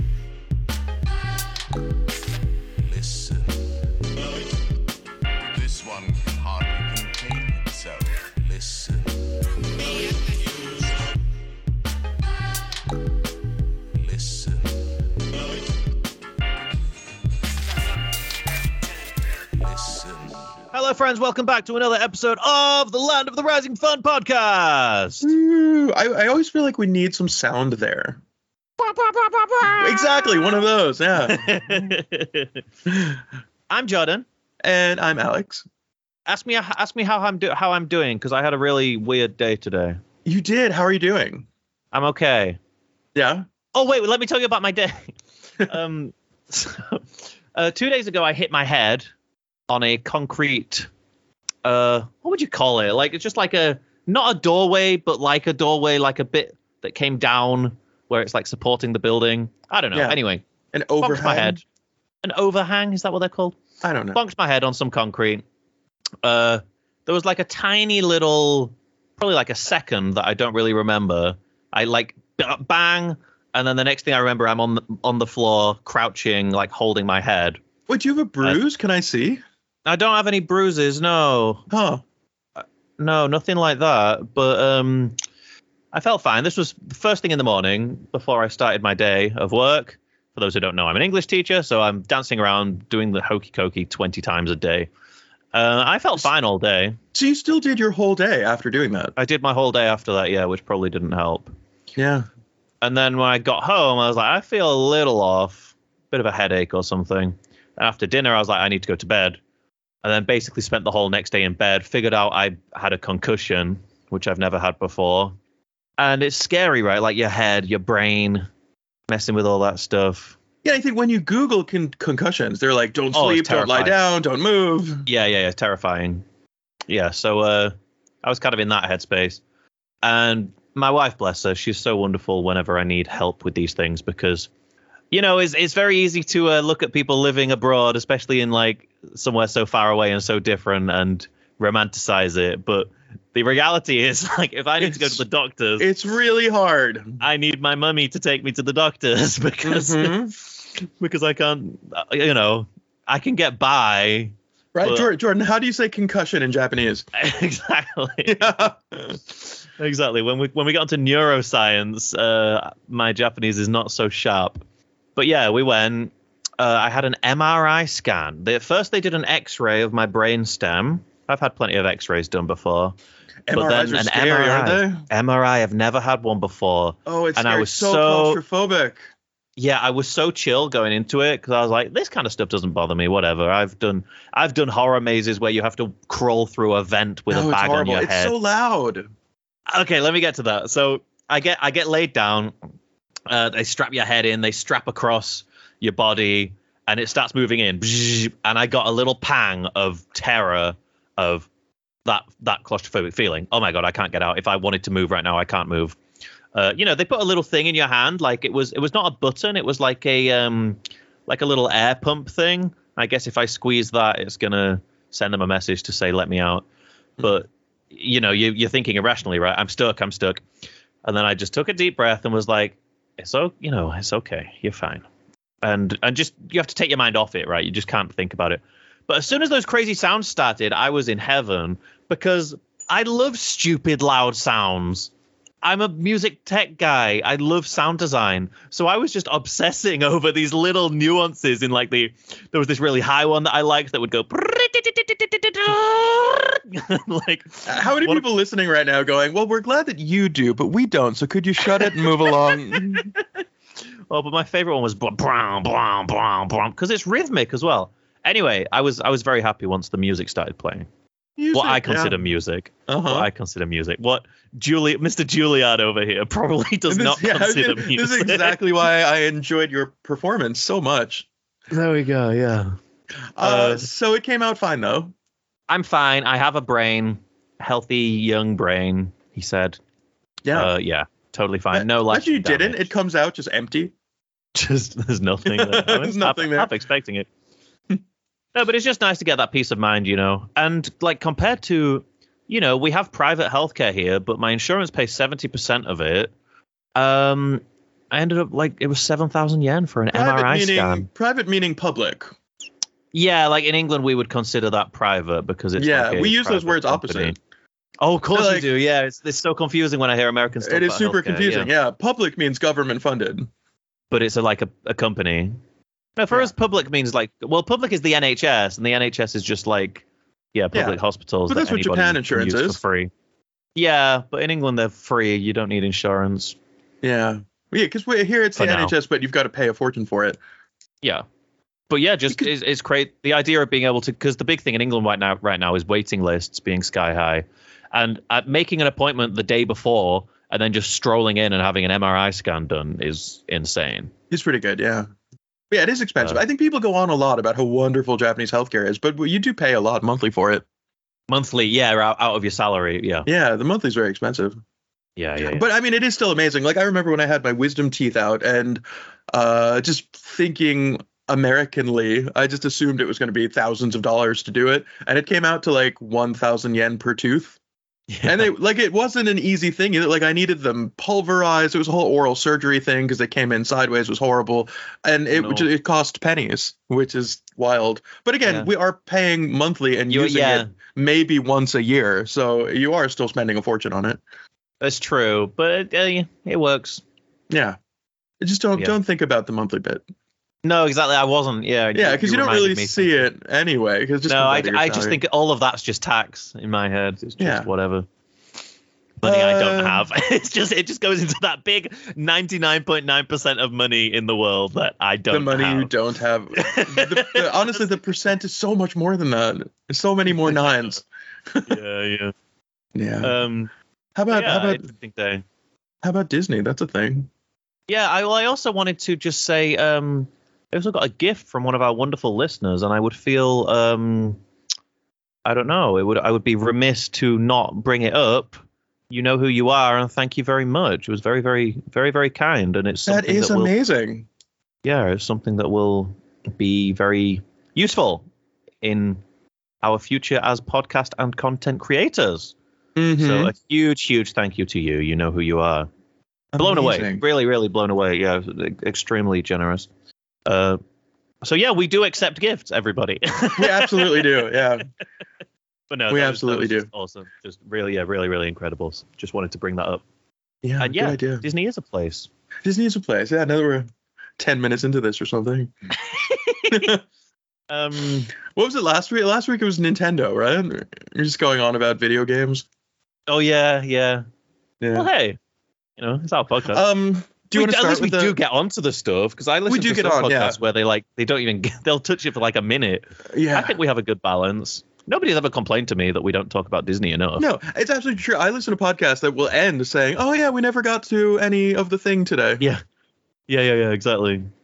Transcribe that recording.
Listen. This one can hardly contain itself. Listen. Listen. Listen. Hello, friends. Welcome back to another episode of the Land of the Rising Fun podcast. Ooh, I, I always feel like we need some sound there. Exactly, one of those, yeah. I'm Jordan. and I'm Alex. Ask me, ask me how I'm do, how I'm doing because I had a really weird day today. You did. How are you doing? I'm okay. Yeah. Oh wait, let me tell you about my day. um, so, uh, two days ago, I hit my head on a concrete. Uh, what would you call it? Like it's just like a not a doorway, but like a doorway, like a bit that came down where it's like supporting the building. I don't know. Yeah. Anyway, An bonked overhead. my head. An overhang is that what they're called? I don't know. Bonked my head on some concrete. Uh, there was like a tiny little, probably like a second that I don't really remember. I like b- bang, and then the next thing I remember, I'm on the, on the floor crouching, like holding my head. Wait, do you have a bruise? Can I see? I don't have any bruises, no, Huh. no, nothing like that. But um, I felt fine. This was the first thing in the morning before I started my day of work. For those who don't know, I'm an English teacher, so I'm dancing around doing the hokey cokey 20 times a day. Uh, I felt fine all day. So you still did your whole day after doing that? I did my whole day after that, yeah, which probably didn't help. Yeah. And then when I got home, I was like, I feel a little off, bit of a headache or something. And after dinner, I was like, I need to go to bed. And then basically spent the whole next day in bed, figured out I had a concussion, which I've never had before. And it's scary, right? Like your head, your brain, messing with all that stuff. Yeah, I think when you Google con- concussions, they're like, don't Oh, sleep, it's don't lie terrifying. down, don't move. Yeah, yeah, yeah, terrifying. Yeah, so uh, I was kind of in that headspace. And my wife, bless her, she's so wonderful whenever I need help with these things because, you know, it's, it's very easy to uh, look at people living abroad, especially in like somewhere so far away and so different and romanticize it. But the reality is, like, if I need to go to the doctors, It's really hard. I need my mummy to take me to the doctors because because I can't, uh, you know, I can get by. Right, But- Jor- Jordan, how do you say concussion in Japanese? exactly. Yeah. Exactly. When we when we got into neuroscience, uh, my Japanese is not so sharp. But yeah, we went. Uh, I had an MRI scan. They, at first, they did an X-ray of my brain stem. I've had plenty of X-rays done before. MRIs are an scary, aren't they? MRI, I've never had one before. Oh, it's And I scary. was so, so- claustrophobic. yeah, I was so chill going into it because I was like, this kind of stuff doesn't bother me. Whatever. I've done I've done horror mazes where you have to crawl through a vent with no, a Oh, it's bag on horrible. your it's head. so loud. okay, let me get to that. So I get I get laid down. Uh, they strap your head in. They strap across your body, and it starts moving in. Bzzz, And I got a little pang of terror of that that claustrophobic feeling. Oh my god, I can't get out. If I wanted to move right now, I can't move. Uh, you know, they put a little thing in your hand, like it was it was not a button. It was like a um like a little air pump thing. I guess if I squeeze that, it's gonna send them a message to say let me out. But you know, you, you're thinking irrationally, right? I'm stuck, I'm stuck. And then I just took a deep breath and was like, it's o you know, it's okay, you're fine. And and just you have to take your mind off it, right? You just can't think about it. But as soon as those crazy sounds started, I was in heaven because I love stupid loud sounds. I'm a music tech guy. I love sound design. So I was just obsessing over these little nuances in like the there was this really high one that I liked that would go like How many one of- people listening right now going, well, we're glad that you do, but we don't. So could you shut it and move along? Oh, but my favorite one was blah blah blah blah blah because it's rhythmic as well. Anyway, I was I was very happy once the music started playing. Music, what I yeah. consider music. Uh-huh. What I consider music. What Julie, Mr. Juilliard over here probably does This- not yeah, I was consider gonna- music. This is exactly why I enjoyed your performance so much. There we go. Yeah. Uh, Uh, so it came out fine, though. I'm fine. I have a brain, healthy young brain. He said. Yeah. Uh, yeah. Totally fine. Uh, No life. Imagine you damage. didn't. It comes out just empty. just there's nothing there. I There's was nothing half, there. half expecting it. no, but it's just nice to get that peace of mind, you know. And like compared to, you know, we have private healthcare here, but my insurance pays seventy percent of it, Um, I ended up like it was seven thousand yen for an MRI meaning, scan. private meaning public. Yeah, like in England we would consider that private because it's yeah, like a we use those private words company. opposite. Oh, of course Like- you do. Yeah, it's, it's so confusing when I hear Americans. Talk It is about super healthcare, confusing. yeah. Yeah. public means government funded. but it's a, like a, a company. No, for Yeah. us, public means like well, public is the NHS, and the NHS is just like yeah, public hospitals. But that that's what anybody Japan can insurance use is. for free. Yeah, but in England they're free. You don't need insurance. Yeah, yeah, because here it's For the now. NHS, but you've got to pay a fortune for it. Yeah. But yeah, just Because- it's, it's great. The idea of being able to, because the big thing in England right now, right now, is waiting lists being sky high, and uh, making an appointment the day before and then just strolling in and having an MRI scan done is insane. It's pretty good. Yeah, But yeah, it is expensive. Uh, I think people go on a lot about how wonderful Japanese healthcare is, but you do pay a lot monthly for it. Monthly, yeah, out, out of your salary, yeah, Yeah, the monthly's very expensive. yeah, yeah. yeah. But I mean, it is still amazing. Like I remember when I had my wisdom teeth out, and uh, just thinking Americanly, I just assumed it was going to be thousands of dollars to do it, and it came out to like one thousand yen per tooth. Yeah. and they like it wasn't an easy thing either. Like I needed them pulverized. It was a whole oral surgery thing because they came in sideways. It was horrible, and it No. which it cost pennies, which is wild. But again, Yeah. we are paying monthly and You- using yeah, it maybe once a year, so you are still spending a fortune on it. that's true, but uh, it works. Yeah, just don't Yeah. don't think about the monthly bit. No, exactly. I wasn't. Yeah, Yeah, because you, don't reminded really me. see it anyway. Because just no, comes I, out of your I just salary. think all of that's just tax in my head. It's just Yeah. whatever money I don't Uh, have. It's just it just goes into that big ninety nine point nine percent of money in the world that I don't. the money have. you don't have. the, the, honestly, the percent is so much more than that. So many more nines. yeah, Yeah. yeah. Um, how about yeah, how about interesting day. How about Disney? That's a thing. Yeah, I, well, I also wanted to just say um, I also got a gift from one of our wonderful listeners, and I would feel um, I don't know, it would I would be remiss to not bring it up. You know who you are, and thank you very much. It was very, very, very, very kind, and it's That something is will, amazing. yeah, it's something that will be very useful in our future as podcast and content creators. Mm-hmm. So a huge, huge thank you to you. You know who you are blown away Amazing. really really blown away yeah e- extremely generous uh so yeah we do accept gifts everybody we absolutely do. Yeah. but no we that was- that absolutely was do. just awesome just really yeah really really incredible S- just wanted to bring that up Yeah. And good Uh, yeah. idea. disney is a place Disney's a place. Yeah. Now that we're 10 minutes into this or something. um What was it last week? Last week it was Nintendo, right? You're just going on about video games. oh yeah yeah well Yeah. hey you know it's our podcast Um, We- do you want to at start least we with the, do get onto the stuff because I listen do to get some on, yeah. podcasts where they like they don't even get, they'll touch it for like a minute. I Yeah. think we have a good balance. Nobody's ever complained to me that we don't talk about Disney enough. No, it's absolutely true. I listen to podcasts that will end saying, "Oh yeah, we never got to any of the thing today." Yeah. Yeah, yeah, yeah, exactly.